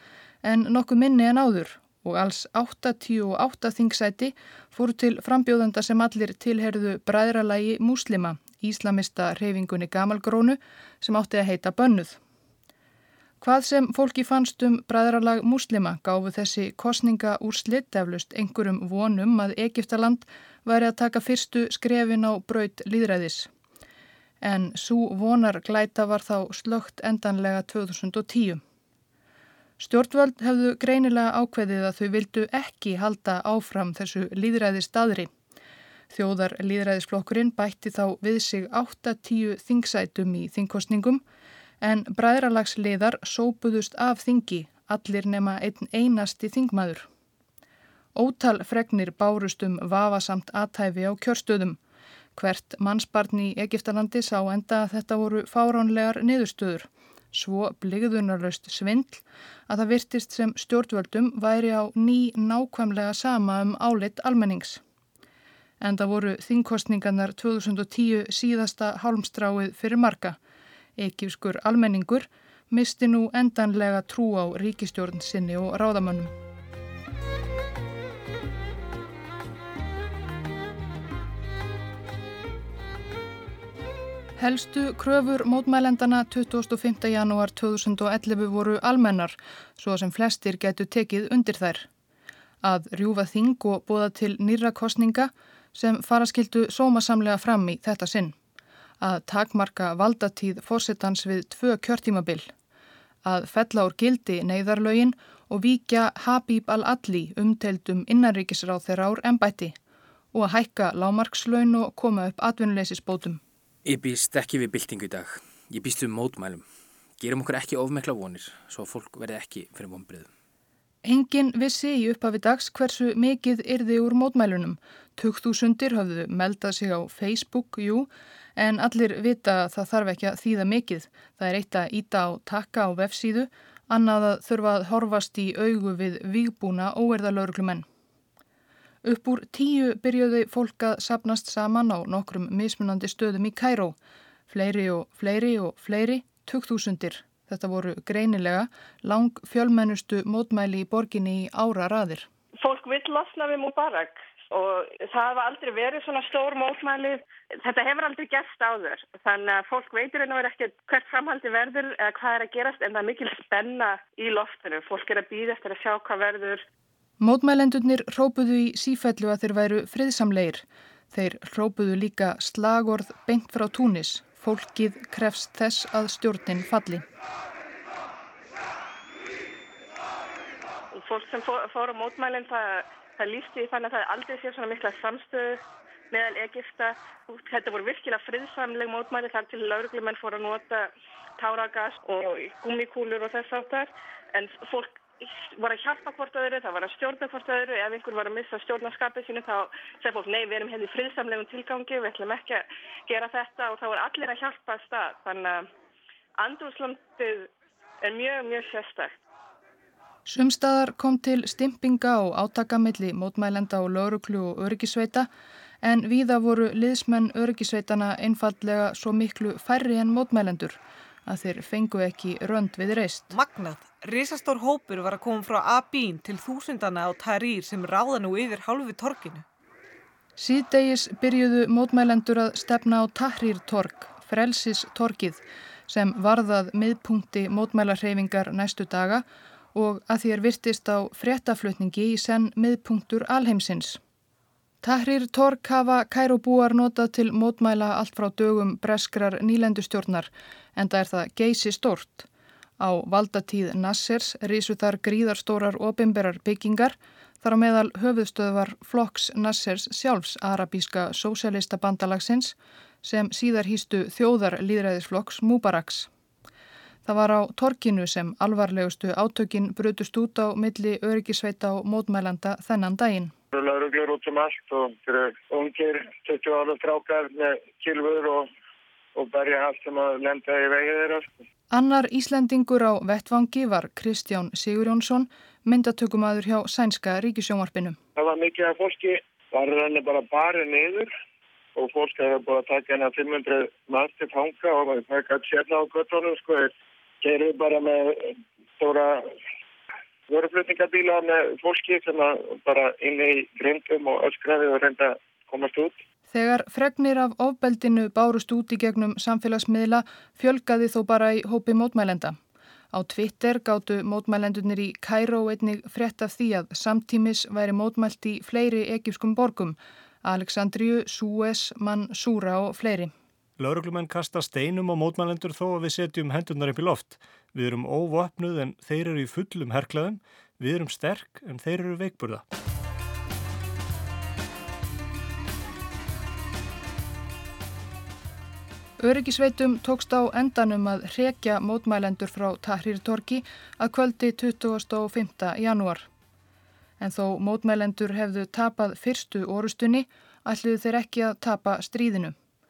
en nokkuð minni en áður og alls 88 þingsæti fóru til frambjóðanda sem allir tilherðu bræðralagi múslima, íslamista reyfingunni Gamalgrónu sem átti að heita Bönnuð. Hvað sem fólki fannst um bræðralag múslima gáfu þessi kostninga úr slitt eflust einhverjum vonum að Egiptaland væri að taka fyrstu skrefin á braut líðræðis. En svo vonar glæta var þá slögt endanlega 2010. Stjórnvöld hefðu greinilega ákveðið að þau vildu ekki halda áfram þessu líðræði staðri. Þjóðar líðræðisflokkurinn bætti þá við sig 8-10 þingsætum í þingkostningum en bræðralagsliðar sópuðust af þingi, allir nema einn einasti þingmaður. Ótal fregnir bárust um vafasamt aðtæfi á kjörstöðum. Hvert mannsbarn í Egiptalandi sá enda að þetta voru fáránlegar niðurstöður svo bligðunarlaust svindl að það virtist sem stjórnvöldum væri á ný nákvæmlega sama um álit almennings. en það voru þingkostningarnar 2010 síðasta hálmstráið fyrir marga. Ekifskur almenningur misti nú endanlega trú á ríkistjórn sinni og ráðamönnum. Helstu kröfur mótmælendana 25. janúar 2011 voru almennar, svo sem flestir getur tekið undir þær. Að rjúfa þing og bóða til nýra kostninga sem faraskildu sómasamlega fram í þetta sinn. Að takmarka valdatíð fórsetans við tvö kjörtímabil. Að fella úr gildi neyðarlögin og víkja Habib al-Adli umteldum innanríkisráð þeirra ár ennbætti og að hækka lámarkslaun og koma upp atvinnuleysisbótum. Ég býst ekki við byltingu í dag. Ég býst við mótmælum. Gerum okkur ekki ofmekla vonir, svo fólk verði ekki fyrir vonbreiðum. Engin vissi í upphafi dags hversu mikið yrði úr mótmælunum. Tugþúsundir hafðu meldað sig á Facebook, jú, en allir vita að það þarf ekki að þýða mikið. Það er eitt að íta á takka á vefsíðu, annað að þurfa að horfast í augu við vígbúna óerðalörglumenn. Upp úr tíu byrjuði fólk að sapnast saman á nokkrum mismunandi stöðum í Kæró. Fleiri og fleiri og fleiri, tuggþúsundir. Þetta voru greinilega lang fjölmennustu mótmæli í borginni í ára raðir. Fólk vill losna við Mubarak og það hafa aldrei verið svona stór mótmæli. Þetta hefur aldrei gæst áður. Þannig að fólk veitur einhver ekki hvert framhaldi verður eða hvað er að gerast en það er mikil spenna í loftinu. Fólk er að býða eftir að sjá hvað verður. Mótmælendurnir hrópuðu í sífellu að þeir væru friðsamleir. Þeir hrópuðu líka slagorð beint frá túnis. Fólkið krefst þess að stjórnin falli. Fólk sem fór, fór á mótmælinn það, það lísti þannig að það aldrei sé svona mikla samstöðu meðal Egipta. Þetta voru virkilega friðsamleg mótmæli þar til lauruglumenn fór að nota táragas og gummikúlur og þess áttar en fólk var að hjálpa hvort öðru, það var að stjórna hvort öðru, ef einhver var að missa stjórnarskapið sínu þá segir fólk, nei, við erum hérna friðsamlegum tilgangi, við ætlum ekki að gera þetta. Og þá er allir að hjálpa að stað, þannig að andrúslandið er mjög, mjög sérstækt. Sumstaðar kom til stimpinga og átakamilli mótmælenda og lauruklu og öryggisveita en víða voru liðsmenn öryggisveitana einfallega svo miklu færri en mótmælendur að þeir fengu ekki rönd við reist. Magnað, risastór hópur var að koma frá Abín til þúsundana á Tarir sem ráða nú yfir halvu torkinu. Síðdegis byrjuðu mótmælendur að stefna á Tahrir tork, frelsis torkið, sem varðað miðpunkti mótmælarhefingar næstu daga og að því er virtist á fréttaflutningi í senn miðpunktur alheimsins. Tahrir Tork hafa kærubúar notað til mótmæla allt frá dögum breskrar nýlendustjórnar en það er það geysi stort. Á valdatíð Nassers rísu þar gríðarstórar opimberar byggingar þar á meðal höfuðstöðvar Floks Nassers sjálfs arabíska sósjalista bandalagsins sem síðar hýstu þjóðar líðræðisflokks Mubaraks. Það var á torkinu sem alvarlegustu átökin brutust út á milli öryggisveita og mótmælanda þennan daginn lauruglur út um allt og ungir 20 ára strákar með kilfur og, og berja allt sem að lenda í vegið þeirra. Annar Íslandingur á vettvangi var Kristján Sigurjónsson, myndatökumadur hjá Sænska ríkisjónvarpinu. Það var mikið af fólki, var henni bara barið niður og fólk hefði búin að taka henni að 500 maður til fanga og það gæti sérna á göttunum sko. Þeir eru bara með stóra vöruflutningabíla með fólki sem bara inni í grindum og öskraði og reynda að komast út. Þegar fregnir af ofbeldinu bárust út í gegnum samfélagsmiðla fjölgaði þó bara í hópi mótmælenda. Á Twitter gáttu mótmælendunir í Kæró einnig frétt af því að samtímis væri mótmælt í fleiri egipskum borgum, Aleksandriu, Suez, Mansúra og fleiri. Lauruglumenn kasta steinum á mótmælendur þó að við setjum hendurnar upp í loft. Við erum óvapnuð en þeir eru í fullum herklaðum. Við erum sterk en þeir eru veikburða. Öryggisveitum tókst á endanum að hrekja mótmælendur frá Tahrir Torki að kvöldi 25. janúar. En þó mótmælendur hefðu tapað fyrstu orustunni, ætluðu þeir ekki að tapa stríðinu.